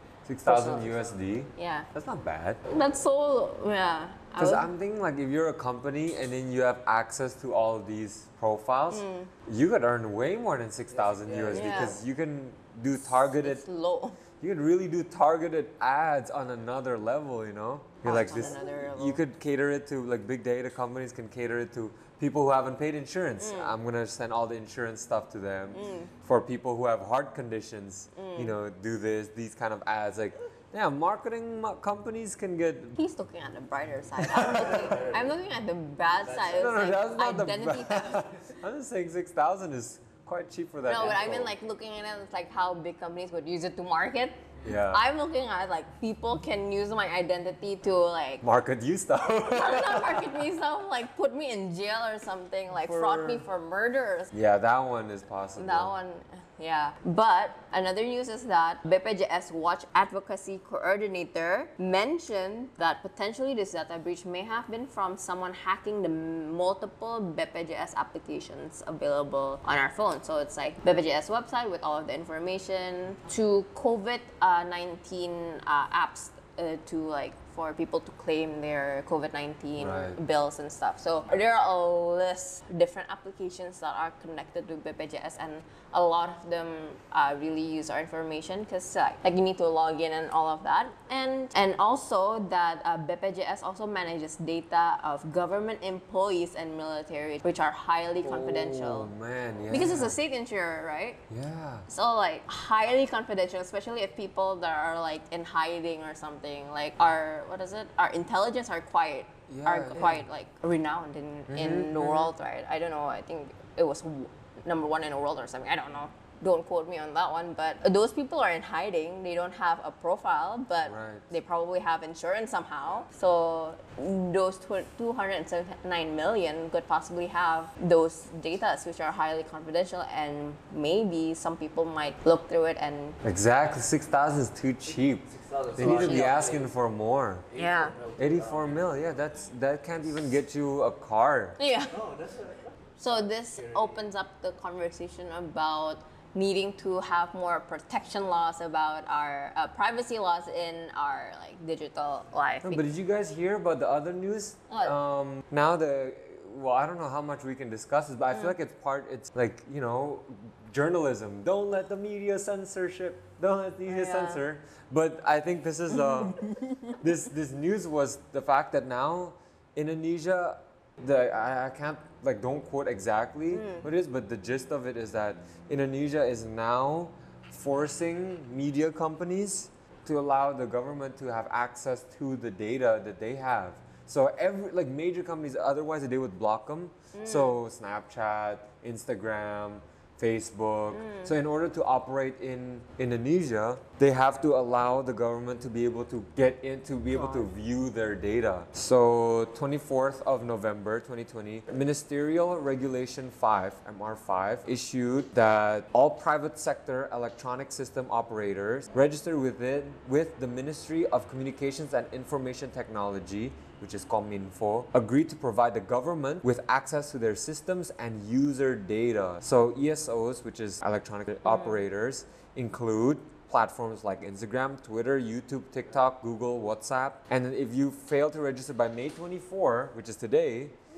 Six thousand USD. Yeah, That's not bad. that's so yeah. I Because would- I'm thinking like if you're a company and then you have access to all of these profiles, you could earn way more than six thousand USD Mm. Yeah. because you can do targeted. it's low. You could really do targeted ads on another level. You know, you're like On this. another level. You could cater it to like big data companies can cater it to people who haven't paid insurance. Mm. I'm gonna send all the insurance stuff to them. For people who have heart conditions, Mm. you know, do this these kind of ads like. Yeah, marketing mo- companies can get He's looking at the brighter side. I'm looking, I'm looking at the bad side. It's No, no, like that's not identity the theft. best. I'm just saying six thousand is quite cheap for that. No, but I info. mean like looking at it, it's like how big companies would use it to market. Yeah. I'm looking at like people can use my identity to like market you stuff. not market me stuff, like put me in jail or something, like fraud me for murder or yeah, that one is possible. That one, yeah. But another news is that BPJS Watch Advocacy Coordinator mentioned that potentially this data breach may have been from someone hacking the multiple BPJS applications available on our phone. So it's like BPJS website with all of the information to COVID uh, 19 uh, apps uh, to like for people to claim their COVID 19 Right. bills and stuff. So there are a list different applications that are connected to BPJS, and a lot of them uh, really use our information because like, like you need to log in and all of that, and and also that uh, BPJS also manages data of government employees and military, which are highly confidential. Oh man, yeah. Because it's a state insurer, right? yeah. So like highly confidential, especially if people that are like in hiding or something, like our what is it? Our intelligence are quiet, are Yeah, yeah. quite like renowned in in the world, right? I don't know. I think it was w- number one in the world or something. I don't know. Don't quote me on that one, but those people are in hiding. They don't have a profile, but Right. they probably have insurance somehow. So those tw- 279 million could possibly have those data which are highly confidential and maybe some people might look through it and Exactly, six thousand is too cheap. 6,000 They is need to too be cheap. asking for more. yeah. Eighty-four mil, yeah. That's that can't even get you a car. Yeah. No, Oh, that's a, So this opens up the conversation about needing to have more protection laws about our uh, privacy laws in our like digital life. No, but did you guys hear about the other news? What? Um, now the well, I don't know how much we can discuss this, but I feel like it's part. It's like you know, journalism. Don't let the media censorship. Don't let the media Yeah. censor. But I think this is uh, this this news was the fact that now Indonesia, the I, I can't like don't quote exactly what it is, but the gist of it is that Indonesia is now forcing media companies to allow the government to have access to the data that they have. So every like major companies, otherwise they would block them. So Snapchat, Instagram, Facebook. So in order to operate in Indonesia, they have to allow the government to be able to get in to be able to view their data. So 24th of November 2020, Ministerial Regulation 5, MR5, issued that all private sector electronic system operators registered within with the Ministry of Communications and Information Technology which is Cominfo, agreed to provide the government with access to their systems and user data. So ESOs, which is electronic operators, include platforms like Instagram, Twitter, YouTube, TikTok, Google, WhatsApp. And then if you fail to register by May 24, which is today,